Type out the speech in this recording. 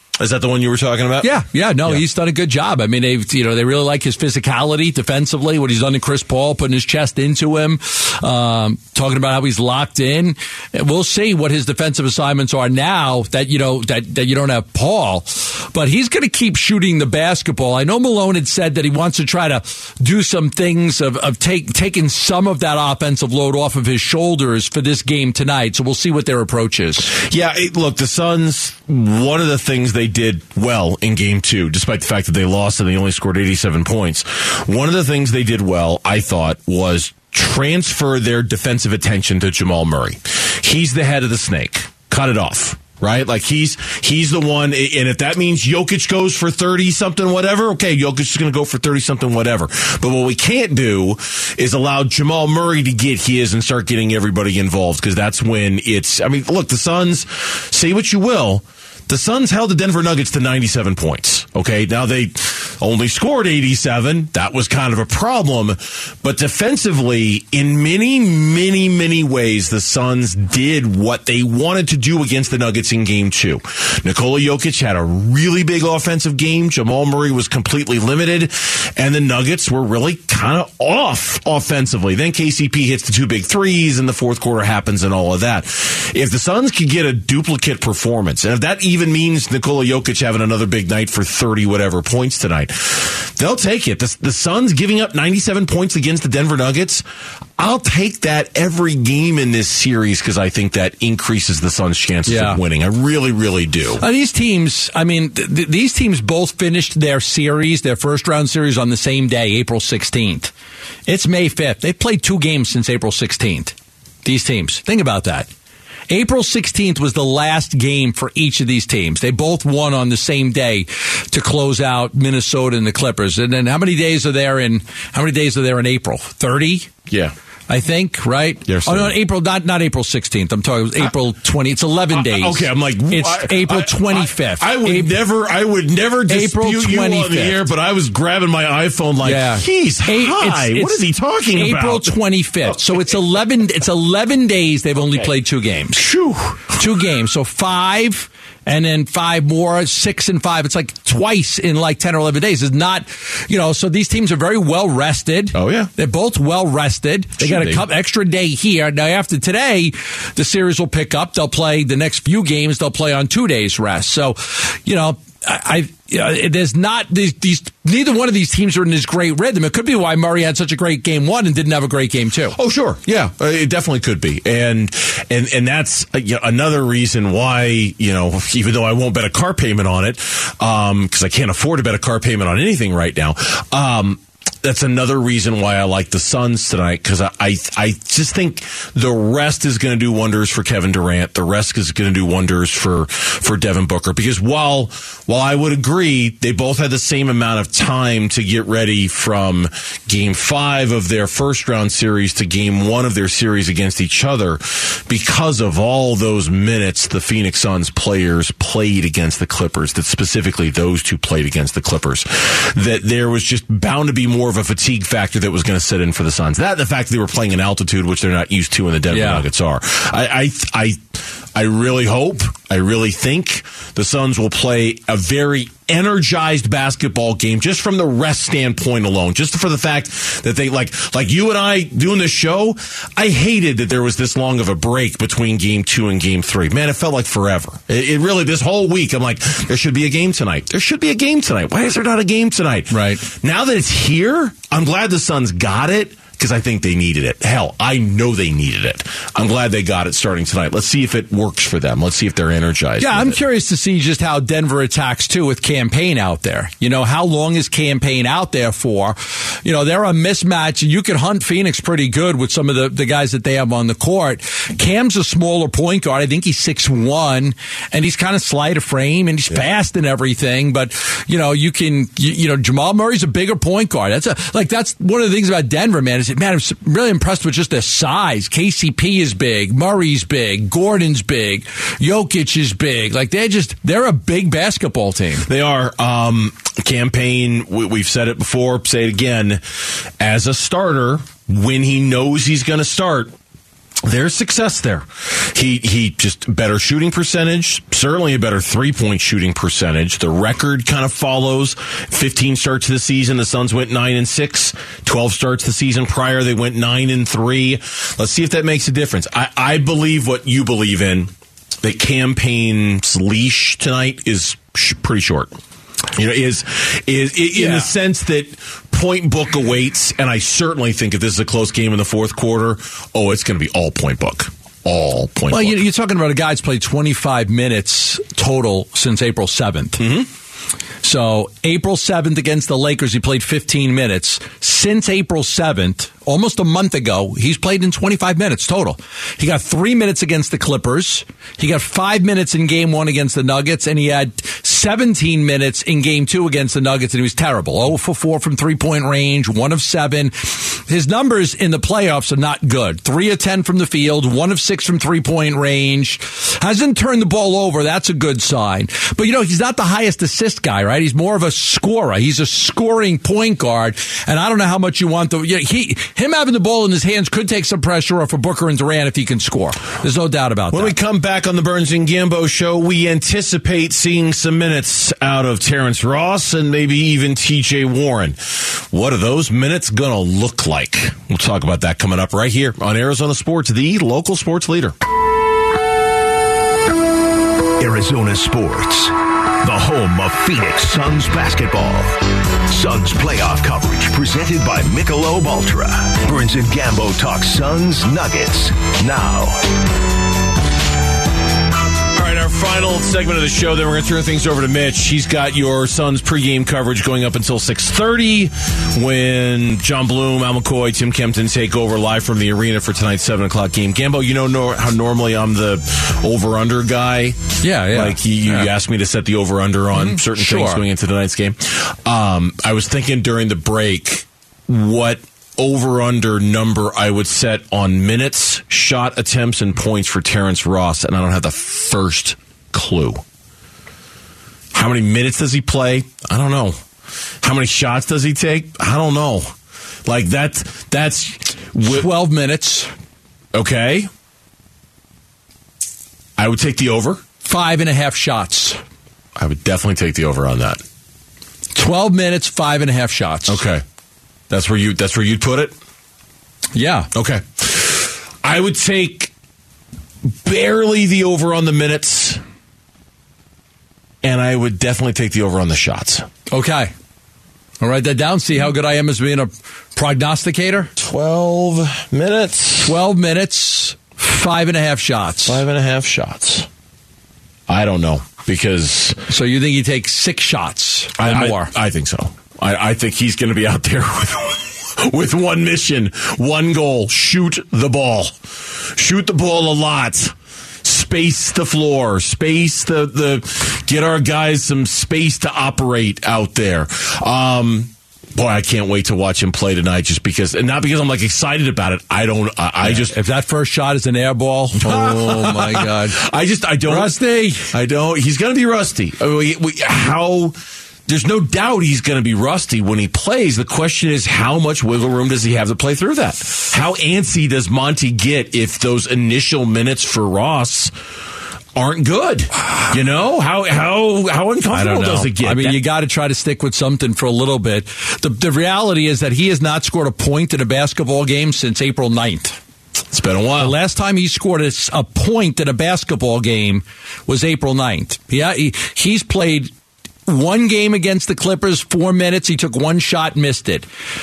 Is that the one you were talking about? Yeah, yeah, no, Yeah. he's done a good job. I mean, they've you know they really like his physicality defensively. What he's done to Chris Paul, putting his chest into him, um, talking about how he's locked in. We'll see what his defensive assignments are now that you know that that you don't have Paul, but he's going to keep shooting the basketball. I know Malone had said that he wants to try to do some things of of take taking some of that offensive load off of his shoulders for this game tonight. So we'll see what their approach is. Yeah, look, the Suns, one of the things they did well in game two, despite the fact that they lost and they only scored 87 points, one of the things they did well, I thought, was transfer their defensive attention to Jamal Murray. He's the head of the snake. Cut it off. Right, like he's he's the one, and if that means Jokic goes for thirty something, whatever, okay, Jokic is going to go for thirty something, whatever. But what we can't do is allow Jamal Murray to get his and start getting everybody involved because that's when it's. I mean, look, the Suns say what you will. The Suns held the Denver Nuggets to 97 points. Okay, now they only scored 87. That was kind of a problem. But defensively, in many, many, many ways, the Suns did what they wanted to do against the Nuggets in game two. Nikola Jokic had a really big offensive game. Jamal Murray was completely limited. And the Nuggets were really kind of off offensively. Then KCP hits the two big threes and the fourth quarter happens and all of that. If the Suns could get a duplicate performance, and if that even means Nikola Jokic having another big night for 30 whatever points tonight. They'll take it. The, the Suns giving up 97 points against the Denver Nuggets. I'll take that every game in this series because I think that increases the Suns' chances yeah. of winning. I really, really do. Uh, these teams, I mean, th- th- these teams both finished their series, their first round series on the same day, April 16th. It's May 5th. They've played two games since April 16th. These teams. Think about that. April 16th was the last game for each of these teams. They both won on the same day to close out Minnesota and the Clippers. And then how many days are there in how many days are there in April? 30? Yeah. I think, right? Yes. Oh no, April not not April sixteenth. I'm talking April twenty. It's eleven days. Uh, okay, I'm like it's I, April twenty fifth. I, I, would April, never, I would never dispute April 25th. you on the air, but I was grabbing my iPhone like, yeah. he's high. It's, what is he talking April about? April twenty fifth. Okay. So it's eleven. It's eleven days. They've only okay. played two games. Whew. Two games. So five and then five more, six and five. It's like twice in like 10 or 11 days. It's not, you know, so these teams are very well rested. Oh, yeah. They're both well rested. They Should got a couple extra day here. Now, after today, the series will pick up. They'll play the next few games. They'll play on two days rest. So, you know, I, I there's not these, these neither one of these teams are in this great rhythm. It could be why Murray had such a great game one and didn't have a great game two. Oh, sure, yeah, uh, it definitely could be, and and and that's uh, another reason why you know even though I won't bet a car payment on it because um, I can't afford to bet a car payment on anything right now. Um, that's another reason why I like the Suns tonight because I, I, I just think the rest is going to do wonders for Kevin Durant. The rest is going to do wonders for for Devin Booker because while while I would agree they both had the same amount of time to get ready from Game Five of their first round series to Game One of their series against each other because of all those minutes the Phoenix Suns players played against the Clippers. That specifically those two played against the Clippers. That there was just bound to be more more of a fatigue factor that was going to set in for the Suns. That the fact that they were playing in altitude, which they're not used to, and the Denver yeah. Nuggets are. I, I, I, I really hope, I really think the Suns will play a very energized basketball game just from the rest standpoint alone. Just for the fact that they like like you and I doing this show I hated that there was this long of a break between game 2 and game 3 man it felt like forever. It, it really this whole week I'm like there should be a game tonight. There should be a game tonight. Why is there not a game tonight? Right. Now that it's here I'm glad the Suns got it because I think they needed it. Hell, I know they needed it. I'm glad they got it starting tonight. Let's see if it works for them. Let's see if they're energized. Yeah, I'm it. curious to see just how Denver attacks too with Cam Payne out there. You know, how long is Cam Payne out there for? You know, they're a mismatch. You can hunt Phoenix pretty good with some of the, the guys that they have on the court. Cam's a smaller point guard. I think he's six one, and he's kind of slight of frame and he's yeah. fast and everything. But you know, you can you, you know Jamal Murray's a bigger point guard. That's a like that's one of the things about Denver, man. Is man, I'm really impressed with just their size. KCP is big, Murray's big, Gordon's big, Jokic is big. Like they're just they're a big basketball team. They are. Um, Cam Payne. We, have said it before. Say it again. As a starter, when he knows he's going to start, there's success there. He he just better shooting percentage, certainly a better three point shooting percentage. The record kind of follows. 15 starts the season, the Suns went nine and six. 12 starts the season prior, they went nine and three. Let's see if that makes a difference. I, I believe what you believe in. That Cam Payne's leash tonight is sh- pretty short. You know, is is, is in the sense that point book awaits, and I certainly think if this is a close game in the fourth quarter, oh, it's going to be all point book. All point. Well, book. you're talking about a guy that's played 25 minutes total since April 7th. Mm-hmm. So April 7th against the Lakers, he played 15 minutes. Since April 7th, almost a month ago, he's played in 25 minutes total. He got three minutes against the Clippers. He got five minutes in game one against the Nuggets, and he had 17 minutes in game two against the Nuggets, and he was terrible. 0 for 4 from three point range, one of seven. His numbers in the playoffs are not good. Three of 10 from the field, one of six from three point range. Hasn't turned the ball over. That's a good sign. But you know, he's not the highest assist guy, right? He's more of a scorer. He's a scoring point guard, and I don't know how much you want the you know, he him having the ball in his hands could take some pressure off of Booker and Durant if he can score. There's no doubt about When that. When we come back on the Burns and Gambo show, we anticipate seeing some minutes out of Terrence Ross and maybe even TJ Warren. What are those minutes going to look like? We'll talk about that coming up right here on Arizona Sports, the local sports leader. Arizona Sports, the home of Phoenix Suns basketball. Suns playoff coverage presented by Michelob Ultra. Burns and Gambo talk Suns Nuggets now. All right, our final segment of the show. Then we're going to turn things over to Mitch. He's got your Suns pregame coverage going up until six thirty, when John Bloom, Al McCoy, Tim Kempton take over live from the arena for tonight's seven o'clock game. Gambo, you know nor- how normally I'm the over/under guy. Yeah, yeah. Like you, you Yeah. asked me to set the over/under on certain things going into tonight's game. Um, I was thinking during the break what over under number I would set on minutes, shot attempts, and points for Terrence Ross, and I don't have the first clue. How many minutes does he play? I don't know. How many shots does he take? I don't know. Like that's that's 12 minutes, okay. I would take the over. five and a half shots. I would definitely take the over on that. 12 minutes, five and a half shots. Okay. That's where you that's where you'd put it? Yeah. Okay. I would take barely the over on the minutes, and I would definitely take the over on the shots. Okay. I'll write that down. See how good I am as being a prognosticator. 12 minutes, 12 minutes, five and a half shots. five and a half shots. I don't know because So you think he takes six shots or I, I- I, think so. I, I think he's going to be out there with, with one mission, one goal: shoot the ball, shoot the ball a lot, space the floor, space the the get our guys some space to operate out there. Um, boy, I can't wait to watch him play tonight, just because, and not because I'm like excited about it. I don't. I, I just. if that first shot is an air ball, oh my God. I just I don't Rusty. I don't. He's going to be rusty. I mean, we, we, how? There's no doubt he's going to be rusty when he plays. The question is, how much wiggle room does he have to play through that? How antsy does Monty get if those initial minutes for Ross aren't good? You know how how how uncomfortable does it get? I mean, That- you got to try to stick with something for a little bit. The, the reality is that he has not scored a point in a basketball game since April 9th. it's been a while. The last time he scored a point in a basketball game was April 9th. Yeah, he, he's played one game against the Clippers, four minutes. He took one shot, missed it.